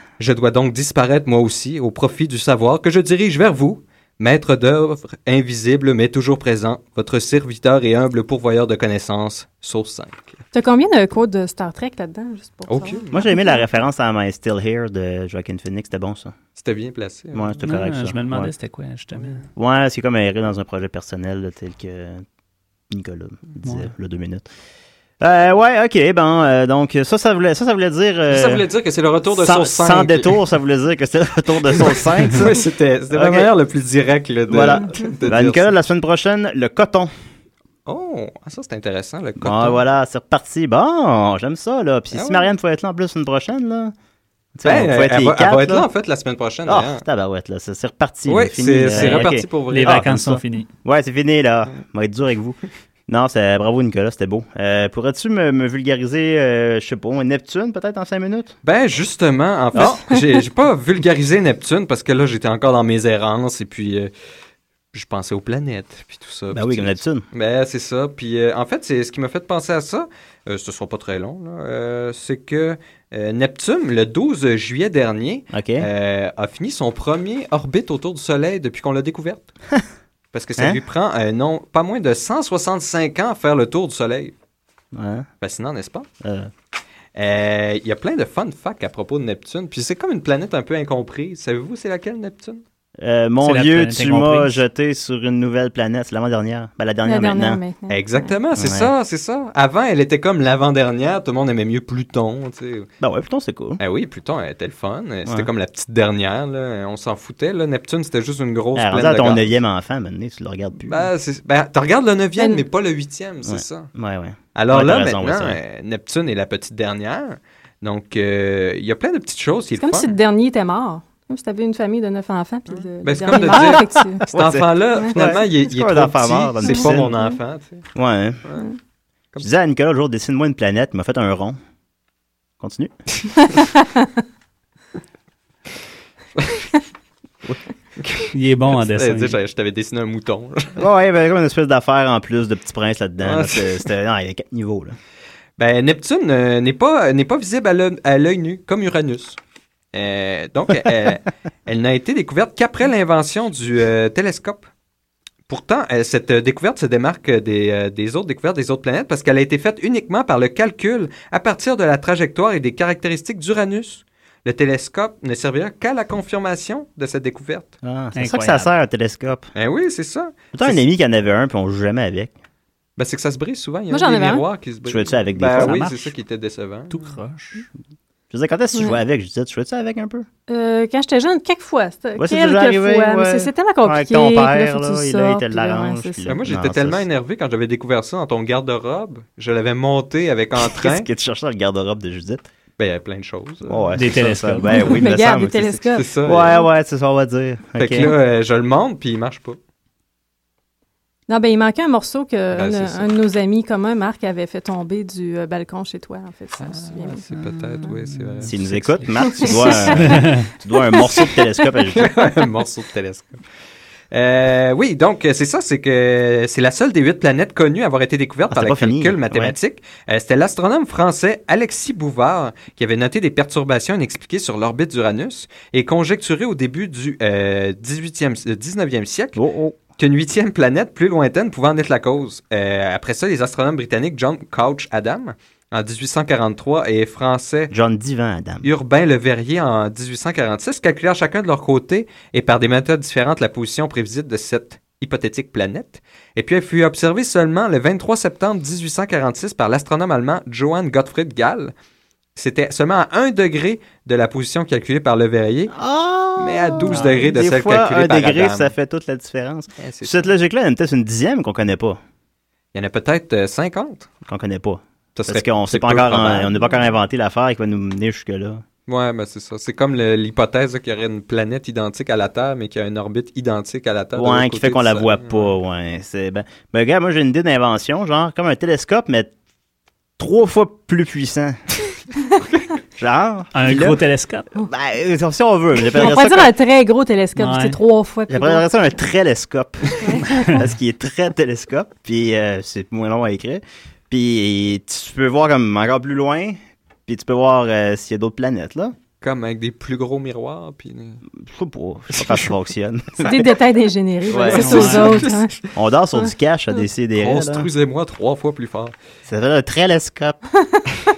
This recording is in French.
Je dois donc disparaître moi aussi au profit du savoir que je dirige vers vous, maître d'œuvre invisible mais toujours présent, votre serviteur et humble pourvoyeur de connaissances, sauce 5. T'as combien de codes de Star Trek là-dedans, juste pour Ok. savoir? Moi, j'ai aimé la référence à My Still Here de Joaquin Phoenix, c'était bon ça. C'était bien placé. hein. Moi, c'était Non, correct. ça. je me demandais Ouais. c'était quoi, justement. Ouais, c'est comme errer dans un projet personnel là, tel que Nicolas disait, Ouais. le deux minutes. Euh, ouais, ok, bon, euh, donc ça, ça voulait, ça, ça voulait dire... euh, Ça voulait dire que c'est le retour de sans, Source 5. sans détour, ça voulait dire que c'était le retour de Source 5. ça. Oui, c'était c'était la Ok. manière la plus directe là, de, Voilà. de Ben, dire Nicolas, ça. la semaine prochaine, le coton. Oh, ah, ça c'est intéressant, le coton. Bon, voilà, c'est reparti. Bon, j'aime ça, là. Puis Ah si ouais. Marianne faut être là en plus la semaine prochaine, là... Tu sais, Ben, on elle, faut être elle les va, elle quatre, va être là, là. en fait, la semaine prochaine. Ah, hein. tabarouette, là, c'est c'est reparti. Oui, là, fini, c'est là. c'est Ok. reparti pour vrai. Les Ah, vacances comme sont ça. finies. Ouais, c'est fini, là. On va être dur avec vous. Non, c'est bravo, Nicolas, c'était beau. Euh, Pourrais-tu me, me vulgariser, euh, je sais pas, Neptune, peut-être, en 5 minutes? Ben justement, en fait, Ah. j'ai j'ai pas vulgarisé Neptune parce que là j'étais encore dans mes errances et puis euh, je pensais aux planètes puis tout ça. Ben Puis oui, tu- comme Neptune. Ben c'est ça. Puis euh, en fait, c'est ce qui m'a fait penser à ça. euh, ce sera pas très long. là, euh, c'est que euh, Neptune, le 12 juillet dernier, OK. euh, a fini son premier orbite autour du Soleil depuis qu'on l'a découverte. Parce que ça Hein? lui prend euh, non pas moins de 165 ans à faire le tour du Soleil. Ouais. Fascinant, n'est-ce pas? Euh, Euh, Il y a plein de fun facts à propos de Neptune. Puis c'est comme une planète un peu incomprise. Savez-vous c'est laquelle, Neptune? euh, mon C'est la vieux, planète tu m'as incomprise. jeté sur une nouvelle planète. C'est l'avant-dernière. Ben, la dernière La maintenant. dernière maintenant. Exactement, c'est Ouais. ça, c'est ça. Avant, elle était comme l'avant-dernière. Tout le monde aimait mieux Pluton. tu sais. Ben ouais, plutôt, c'est cool. Ah oui, Pluton, elle était le fun. euh, C'était Ouais. comme la petite dernière. là. On s'en foutait. Là. Neptune, c'était juste une grosse Ah, rendu à planète. ton de gaz. neuvième enfant, maintenant, tu le regardes plus. Ben, c'est- ben, tu regardes le neuvième, Ben- mais pas le huitième, c'est Ouais. ça. ouais, ouais. Alors Ouais, là, t'as raison, maintenant, ouais, c'est euh, Neptune est la petite dernière. Donc, euh, il y a plein de petites choses qui est C'est comme le fun. si le dernier était mort. Comme si t'avais une famille de neuf enfants, puis le, Ben, le c'est comme dernier de dire- meurt, fait que tu- Cet enfant-là, Ouais. finalement, il est, il est C'est trop comme un enfant mort dans petit. une C'est pas piscine. mon enfant. tu sais. Ouais. hein. Je disais à Nicolas l'autre jour, dessine-moi une planète. Il m'a fait un rond. Continue. Il est bon en dessin. C'est-à-dire, Je, je t'avais dessiné un mouton. là. Ouais, ouais, il y avait comme une espèce d'affaire en plus de petit prince là-dedans. Ah, là. C'était, c'était- non, il y avait quatre niveaux. Là. Ben, Neptune euh, n'est pas, n'est pas visible à l'œil- à l'œil nu, comme Uranus. Euh, donc, euh, elle n'a été découverte qu'après l'invention du euh, télescope. Pourtant, euh, cette euh, découverte se démarque des, euh, des autres découvertes des autres planètes parce qu'elle a été faite uniquement par le calcul à partir de la trajectoire et des caractéristiques d'Uranus. Le télescope ne servira qu'à la confirmation de cette découverte. Ah, c'est Incroyable. ça que ça sert un télescope. Ben oui, c'est ça. Pourtant, un C'est- ami qui en avait un, puis on joue jamais avec. Ben, c'est que ça se brise souvent. Il y a Moi, des j'en avais un. miroirs qui se brisent. jouais-tu avec des Ben fois, ça oui, marche? c'est ça qui était décevant. Tout croche. Je disais, quand est-ce que tu Ouais. jouais avec Je disais, tu jouais-tu avec un peu Euh, quand j'étais jeune, quelques fois. C'était Ouais, c'est quelques déjà arrivé, fois. mais ouais. c'est- c'est tellement Ouais, avec compliqué. ton puis là, père, faut que tu là, il- sortes, là, il te puis là, ouais, l'arrange, c'est puis ça. là- Ben, moi, Non, j'étais ça, tellement c'est- énervé quand j'avais découvert ça dans ton garde-robe. Je l'avais monté avec entrain. Qu'est-ce que tu cherchais dans le garde-robe de Judith Ben, il y avait plein de choses. Ouais, ouais, Des c'est ça, télescopes. ça. Ben oui, Mais il me regarde, semble, des c'est- télescopes. C'est ça. Ouais, euh, ouais, c'est ça, on va dire. Fait Ok. que là, euh, je le monte, puis il marche pas. Non, ben, il manquait un morceau que un, c'est ça. un de nos amis communs, Marc, avait fait tomber du euh, balcon chez toi, en fait. si je me souviens Ah, bien. Ah, C'est peut-être, oui, c'est vrai. S'il nous écoute, Marc, tu dois, un, tu dois un morceau de télescope à Judith. un morceau de télescope. Euh, oui, donc euh, c'est ça, c'est que euh, c'est la seule des huit planètes connues à avoir été découverte Ah, par c'est le pas fini. calcul mathématique. Euh, C'était l'astronome français Alexis Bouvard qui avait noté des perturbations inexpliquées sur l'orbite d'Uranus et conjecturé au début du euh, 18e, euh, 19e siècle Oh, oh. qu'une huitième planète plus lointaine pouvait en être la cause. Euh, après ça, les astronomes britanniques John Couch Adam en 1843 et français John Divan, Adam. Urbain Le Verrier en 1846 calculèrent chacun de leur côté et par des méthodes différentes la position prévisible de cette hypothétique planète. Et puis elle fut observée seulement le 23 septembre 1846 par l'astronome allemand Johann Gottfried Gall. C'était seulement à 1 degré de la position calculée par Le Verrier, Oh! mais à 12 degrés de Des celle fois, calculée un par degré, Adam. ça fait toute la différence. Eh, c'est- Cette logique-là, il y en a peut-être une dixième qu'on connaît pas. Il y en a peut-être euh, 50. Qu'on connaît pas. Ça Parce serait- qu'on c'est sait pas peu encore, hein, probable. on n'a pas encore inventé l'affaire qui va nous mener jusque-là. Ouais, ben c'est ça. C'est comme le- l'hypothèse là, qu'il y aurait une planète identique à la Terre, mais qui a une orbite identique à la Terre. de l'autre Ouais, qui côté fait qu'on du la Soleil. voit pas, ouais. C'est, ben, ben, regarde, moi, j'ai une idée d'invention, genre, comme un télescope, mais trois fois plus puissant. genre. Un puis là, gros télescope. Ben, euh, si on veut. mais J'appellerais On pourrait ça, dire un très gros télescope, Ouais. c'est trois fois comme- plus gros. j'appellerais ça un télescope. parce qu'il est très télescope, puis euh, c'est moins long à écrire. Puis tu peux voir comme encore plus loin, puis tu peux voir euh, s'il y a d'autres planètes, là. Comme avec des plus gros miroirs, puis... Je sais pas, je sais pas comment ça fonctionne. C'est des détails d'ingénierie, Ouais, Eh c'est ça ouais. aux autres. hein. On dort sur du cash à des CDR. Construisez-moi trois fois plus fort. Ça fait un télescope.